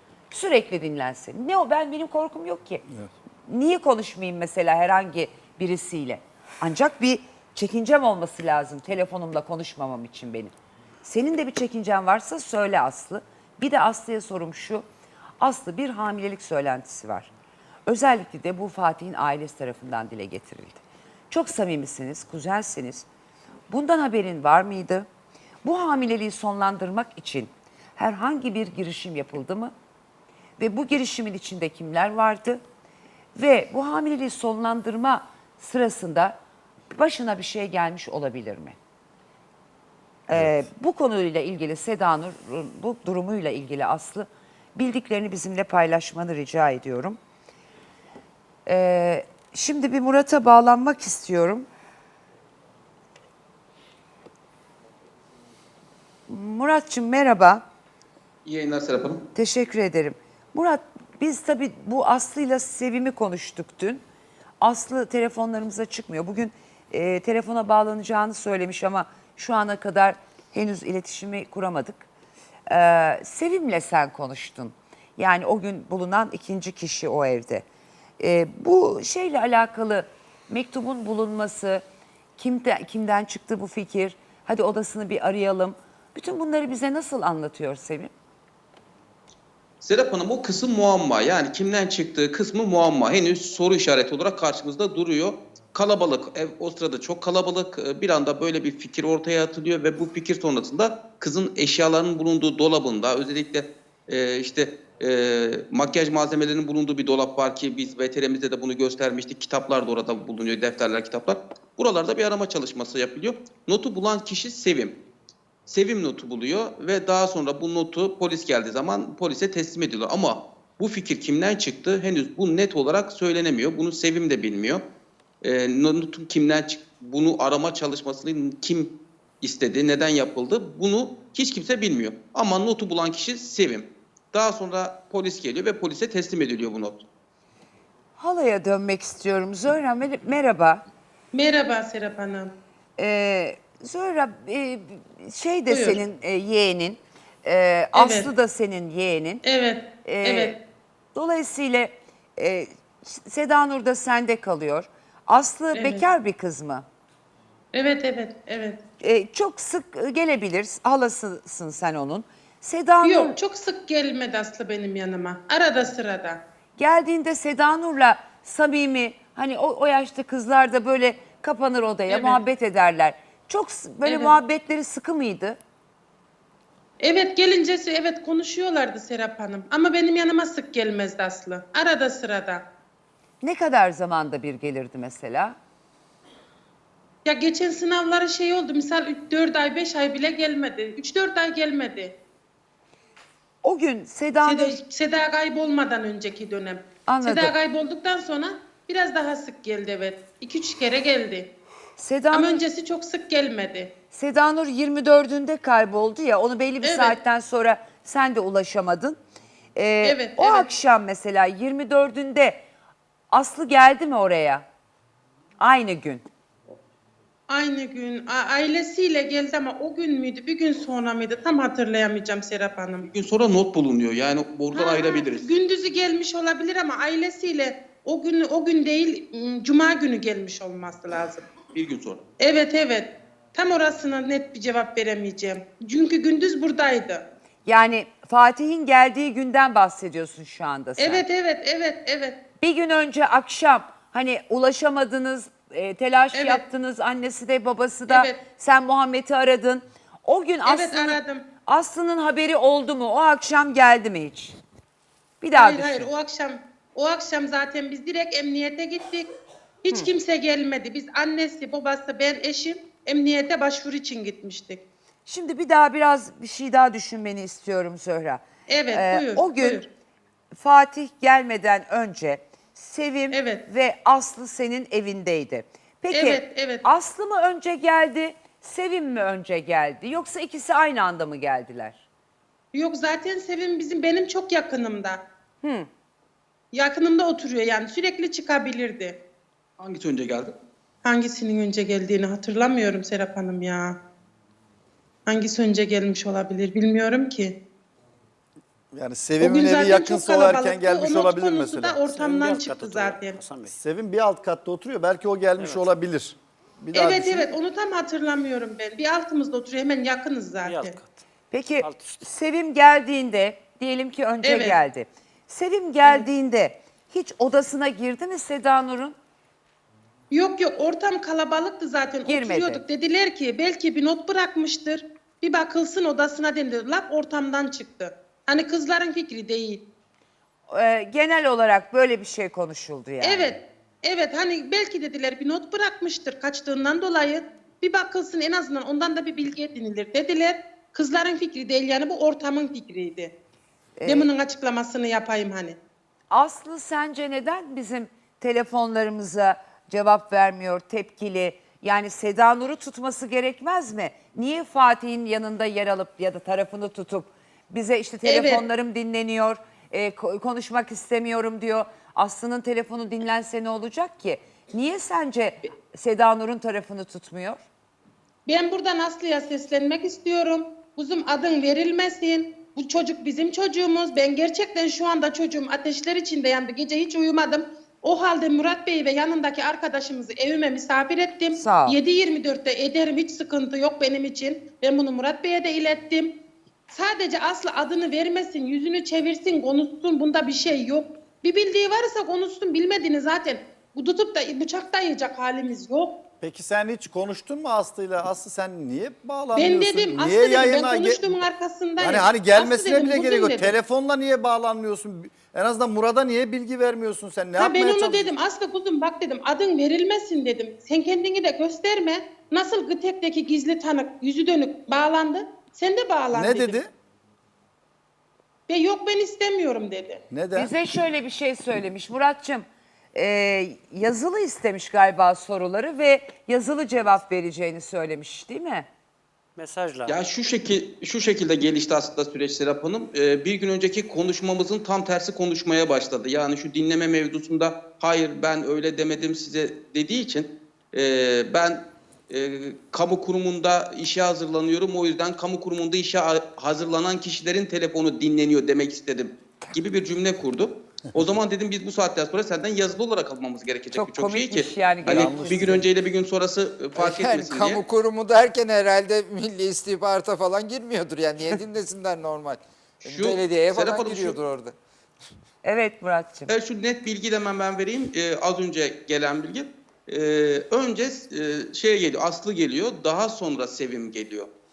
Sürekli dinlense. Ne o ben benim korkum yok ki. Niye konuşmayayım mesela herhangi birisiyle? Ancak bir çekincem olması lazım telefonumla konuşmamam için benim. Senin de bir çekincen varsa söyle Aslı. Bir de Aslı'ya sorum şu. Aslı bir hamilelik söylentisi var. Özellikle de bu Fatih'in ailesi tarafından dile getirildi. Çok samimisiniz, kuzensiniz. Bundan haberin var mıydı? Bu hamileliği sonlandırmak için herhangi bir girişim yapıldı mı? Ve bu girişimin içinde kimler vardı? Ve bu hamileliği sonlandırma sırasında başına bir şey gelmiş olabilir mi? Ee, bu konuyla ilgili Seda Nur'un bu durumuyla ilgili Aslı bildiklerini bizimle paylaşmanı rica ediyorum. Ee, şimdi bir Murat'a bağlanmak istiyorum. Muratçım merhaba. İyi yayınlar Serap Hanım. Teşekkür ederim. Murat biz tabii bu Aslı'yla Sevim'i konuştuk dün. Aslı telefonlarımıza çıkmıyor. Bugün e, telefona bağlanacağını söylemiş ama şu ana kadar henüz iletişimi kuramadık. Ee, Sevim'le sen konuştun. Yani o gün bulunan ikinci kişi o evde. Ee, bu şeyle alakalı mektubun bulunması, kimde, kimden çıktı bu fikir, hadi odasını bir arayalım. Bütün bunları bize nasıl anlatıyor Sevim? Serap Hanım o kısım muamma. Yani kimden çıktığı kısmı muamma. Henüz soru işareti olarak karşımızda duruyor. Kalabalık, ev o sırada çok kalabalık. Ee, Bir anda böyle bir fikir ortaya atılıyor ve bu fikir sonrasında kızın eşyalarının bulunduğu dolabında özellikle e, işte e, makyaj malzemelerinin bulunduğu bir dolap var ki biz VTR'mizde de bunu göstermiştik. Kitaplar da orada bulunuyor, defterler, kitaplar. Buralarda bir arama çalışması yapılıyor. Notu bulan kişi Sevim. Sevim notu buluyor ve daha sonra bu notu polis geldiği zaman polise teslim ediliyor. Ama bu fikir kimden çıktı henüz bu net olarak söylenemiyor. Bunu Sevim de bilmiyor. Ee, notun kimden çıktı, bunu arama çalışmasını kim istedi, neden yapıldı bunu hiç kimse bilmiyor. Ama notu bulan kişi Sevim. Daha sonra polis geliyor ve polise teslim ediliyor bu not. Halaya dönmek istiyorum. Zöhra mer- merhaba. Merhaba Serap Hanım. Ee, Zöhra e, şey de Buyur. senin e, yeğenin, e, Aslı da senin yeğenin. Evet, Ee, evet. Dolayısıyla e, Seda Nur da sende kalıyor. Aslı Evet. bekar bir kız mı? Evet, evet, evet. E, çok sık gelebilir. Halasısın sen onun. Seda Nur Yok, çok sık gelmedi Aslı benim yanıma. Arada sırada. geldiğinde Seda Nur'la samimi hani o, o yaşta kızlar da böyle kapanır odaya Evet. muhabbet ederler. Çok s- böyle Evet. muhabbetleri sıkı mıydı? Evet gelince evet konuşuyorlardı Serap Hanım. Ama benim yanıma sık gelmezdi Aslı. Arada sırada. Ne kadar zamanda bir gelirdi mesela? Ya geçen sınavları şey oldu. Misal 4 ay 5 ay bile gelmedi. 3-4 ay gelmedi. O gün Seda Seda, Seda kaybolmadan önceki dönem. Anladım. Seda kaybolduktan sonra biraz daha sık geldi evet. 2-3 kere geldi. Seda Ama öncesi çok sık gelmedi. Seda Nur 24'ünde kayboldu ya onu belli bir Evet. saatten sonra sen de ulaşamadın. Ee, Evet, o evet. akşam mesela 24'ünde Aslı geldi mi oraya? Aynı gün. Aynı gün a- ailesiyle geldi ama o gün müydü bir gün sonra mıydı tam hatırlayamayacağım Serap Hanım. Bir gün sonra not bulunuyor. Yani buradan Ha, ayırabiliriz. Gündüzü gelmiş olabilir ama ailesiyle o gün o gün değil cuma günü gelmiş olması lazım. Bir gün sonra. Evet evet. Tam orasına net bir cevap veremeyeceğim. Çünkü gündüz buradaydı. Yani Fatih'in geldiği günden bahsediyorsun şu anda sen. Evet evet evet evet. Bir gün önce akşam hani ulaşamadınız, e, telaş Evet. yaptınız, annesi de babası da Evet. sen Muhammed'i aradın. O gün Aslı'nın, aradım. Aslı'nın haberi oldu mu? O akşam geldi mi hiç? Bir daha Hayır düşün. hayır o akşam o akşam zaten biz direkt emniyete gittik. Hiç kimse gelmedi. Biz annesi, babası, ben, eşim emniyete başvuru için gitmiştik. Şimdi bir daha biraz bir şey daha düşünmeni istiyorum Zöhra. Ee, Evet, buyur, O gün buyur. Fatih gelmeden önce Sevim Evet. ve Aslı senin evindeydi. Peki Evet, evet. Aslı mı önce geldi, Sevim mi önce geldi yoksa ikisi aynı anda mı geldiler? Yok zaten Sevim bizim benim çok yakınımda. Yakınımda oturuyor yani sürekli çıkabilirdi. Hangisi önce geldi? Hangisinin önce geldiğini hatırlamıyorum Serap Hanım ya. Hangisi önce gelmiş olabilir bilmiyorum ki. Yani Sevim'in evi erken kalabalıktı. gelmiş olabilir mesela. da ortamdan çıktı zaten. Sevim bir alt katta oturuyor. Belki o gelmiş olabilir. Bir daha Evet düşün. evet onu tam hatırlamıyorum ben. Bir altımızda oturuyor hemen yakınız Bir alt zaten. kat. Peki Alt üst. Sevim geldiğinde diyelim ki önce Evet. geldi. Sevim geldiğinde hiç odasına girdi mi Seda Nur'un? Yok yok ortam kalabalıktı zaten. Girmedi. Oturuyorduk. Dediler ki belki bir not bırakmıştır. Bir bakılsın odasına denildiler. Ortamdan çıktı. Hani kızların fikri değil. Ee, genel olarak böyle bir şey konuşuldu yani. Evet. Evet hani belki dediler bir not bırakmıştır kaçtığından dolayı. Bir bakılsın en azından ondan da bir bilgi edinilir dediler. Kızların fikri değil yani bu ortamın fikriydi. Ben bunun açıklamasını yapayım hani. Aslı sence neden bizim telefonlarımıza cevap vermiyor, tepkili? Yani Seda Nur'u tutması gerekmez mi? Niye Fatih'in yanında yer alıp ya da tarafını tutup bize işte telefonlarım dinleniyor, e, ko- konuşmak istemiyorum diyor. Aslı'nın telefonu dinlense ne olacak ki? Niye sence Seda Nur'un tarafını tutmuyor? Ben buradan Aslı'ya seslenmek istiyorum. Kuzum adın verilmesin. Bu çocuk bizim çocuğumuz. Ben gerçekten şu anda çocuğum ateşler içinde yandı. Gece hiç uyumadım. O halde Murat Bey ve yanındaki arkadaşımızı evime misafir ettim. Sağ ol. 7-24'te ederim hiç sıkıntı yok benim için. Ben bunu Murat Bey'e de ilettim. Sadece Aslı adını vermesin, yüzünü çevirsin, konuşsun. Bunda bir şey yok. Bir bildiği varsa konuşsun. Bilmediğini zaten bu tutup da bıçak dayayacak halimiz yok. Peki sen hiç konuştun mu Aslı'yla? Aslı sen niye bağlanmıyorsun? Ben dedim Aslı niye dedim ben ge- konuştuğumun arkasındayım. Hani hani gelmesine Aslı dedim, bile bugün gerek yok. dedim. Telefonla niye bağlanmıyorsun? En azından Murat'a niye bilgi vermiyorsun sen? Ne Ha yapmaya ben onu çalışıyorsun? dedim Aslı kuzum bak dedim adın verilmesin dedim. Sen kendini de gösterme. Nasıl Gıtek'teki gizli tanık yüzü dönük bağlandı. Sen de bağlan Ne dedim. dedi? Ve yok ben istemiyorum dedi. Neden? Bize şöyle bir şey söylemiş Muratçım. e, yazılı istemiş galiba soruları ve yazılı cevap vereceğini söylemiş değil mi? Mesajla. Ya şu şekil şu şekilde gelişti aslında süreç Serap Hanım. Ee, bir gün önceki konuşmamızın tam tersi konuşmaya başladı. Yani şu dinleme mevzusunda hayır ben öyle demedim size dediği için e, ben e, kamu kurumunda işe hazırlanıyorum. O yüzden kamu kurumunda işe ha- hazırlanan kişilerin telefonu dinleniyor demek istedim gibi bir cümle kurdu. O zaman dedim biz bu saatten sonra senden yazılı olarak almamız gerekecek Çok birçok şeyi ki. yani, hani bir gün önceyle bir gün sonrası e, fark yani etmesin diye. kamu kurumu derken herhalde milli istihbarata falan girmiyordur yani. Niye dinlesinler normal? Şu- Belediyeye Serap falan Hanım, şu- giriyordur orada. Evet Muratçım. Evet şu net bilgi de hemen ben vereyim. Ee, az önce gelen bilgi. Ee, önce e, şeye geliyor, Aslı geliyor, daha sonra Sevim geliyor.